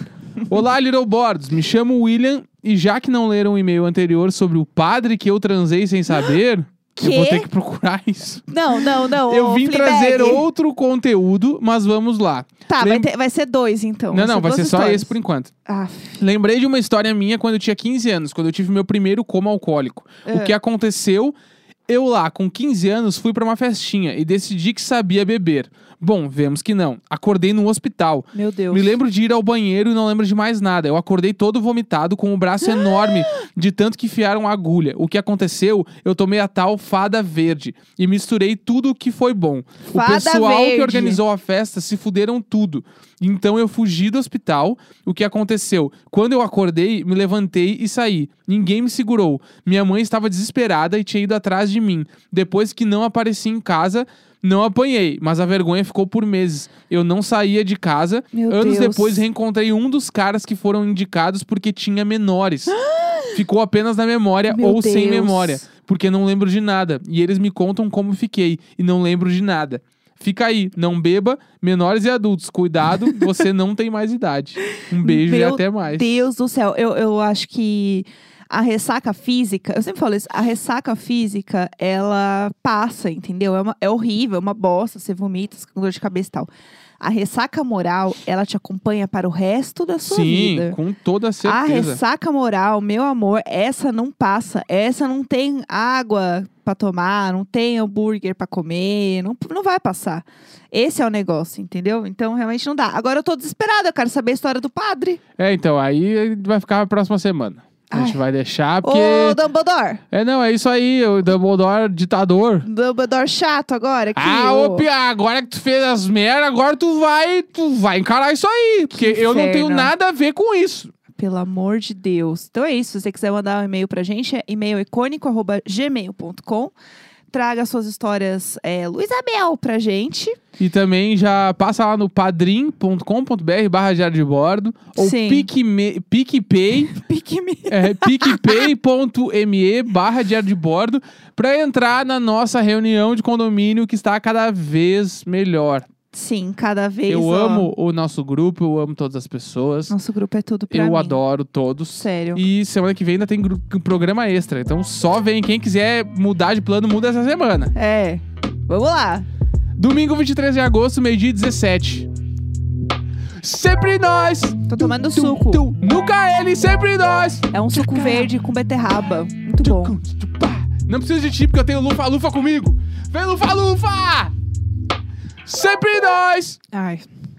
Olá, Little Boards. Me chamo William e já que não leram o e-mail anterior sobre o padre que eu transei sem saber, Ah, eu vou Quê? ter que procurar isso. Não, não, não. eu ô, vim Fleabag. trazer outro conteúdo, mas vamos lá. Tá, vai, Lem- ter- vai ser dois então. não, não, vai duas ser só histórias. esse por enquanto. Ah, Lembrei de É. uma história minha quando eu tinha 15 anos, quando eu tive meu primeiro coma alcoólico. O que aconteceu Eu lá, com 15 anos, fui pra uma festinha e decidi que sabia beber. Bom, vemos que não. Acordei num hospital. Meu Deus. Me lembro de ir ao banheiro e não lembro de mais nada. Eu acordei todo vomitado, com o braço enorme, de tanto que enfiaram a agulha. O que aconteceu? Eu tomei a tal fada verde e misturei tudo o que foi bom. o Fada pessoal que verde. organizou a festa se fuderam tudo. Então eu fugi do hospital. O que aconteceu? Quando eu acordei, me levantei e saí. Ninguém me segurou. Minha mãe estava desesperada e tinha ido atrás de mim. Depois que não apareci em casa, não apanhei, mas a vergonha ficou por meses. Eu não saía de casa. Meu Anos Deus. depois reencontrei um dos caras que foram indicados porque tinha menores. Ficou apenas na memória Meu ou sem Deus. memória, porque não lembro de nada. E eles me contam como fiquei e não lembro de nada. Fica aí, não beba, menores e adultos, cuidado, você não tem mais idade. Um beijo e Meu até mais. Deus do céu, eu, eu acho que a ressaca física, eu sempre falo isso, a ressaca física, ela passa, entendeu? É, uma- é horrível, é uma bosta, você vomita, você fica com dor de cabeça e tal. A ressaca moral, ela te acompanha para o resto da sua Sim, vida. Ah, é? com toda A certeza. ressaca moral, meu amor, essa não passa. Essa não tem água pra tomar, não tem hambúrguer pra comer, não, não vai passar. Esse é o negócio, entendeu? Então realmente não dá. Agora eu tô desesperada, eu quero saber a história do padre. É, então, aí vai ficar a próxima semana. A gente Ai. vai deixar, porque. Ô, Dumbledore! É, não, é isso aí, o Dumbledore ditador. Dumbledore chato agora. Aqui, Ah, ô. ô, Pia, agora que tu fez as merdas, agora tu vai, tu vai encarar isso aí. Porque eu não tenho inferno. nada a ver com isso. Pelo amor de Deus. Então é isso. Se você quiser mandar um e-mail pra gente, é e-mail icônico.gmail.com. Traga suas histórias, é, Luizabel, pra gente. E também já passa lá no padrim.com.br barra diário de bordo. Ou Sim. picme- PicPay, Pique-me. é, picpay.me barra diário de bordo pra entrar na nossa reunião de condomínio que está cada vez melhor. Sim, cada vez. eu ó, amo o nosso grupo, eu amo todas as pessoas. Nosso grupo é tudo pra Eu mim. adoro todos. Sério. E semana que vem ainda tem gru- programa extra. Então só vem. Quem quiser mudar de plano, muda essa semana. É. Vamos lá. Domingo, 23 de agosto, meio-dia e 17. Sempre nós! Tô tomando suco. Tum, tum. Nunca ele, sempre nós! É um suco verde com beterraba. Muito bom. Não preciso de ti, porque eu tenho Lufa Lufa comigo. Vem, Lufa Lufa! Sempre nós! Ai.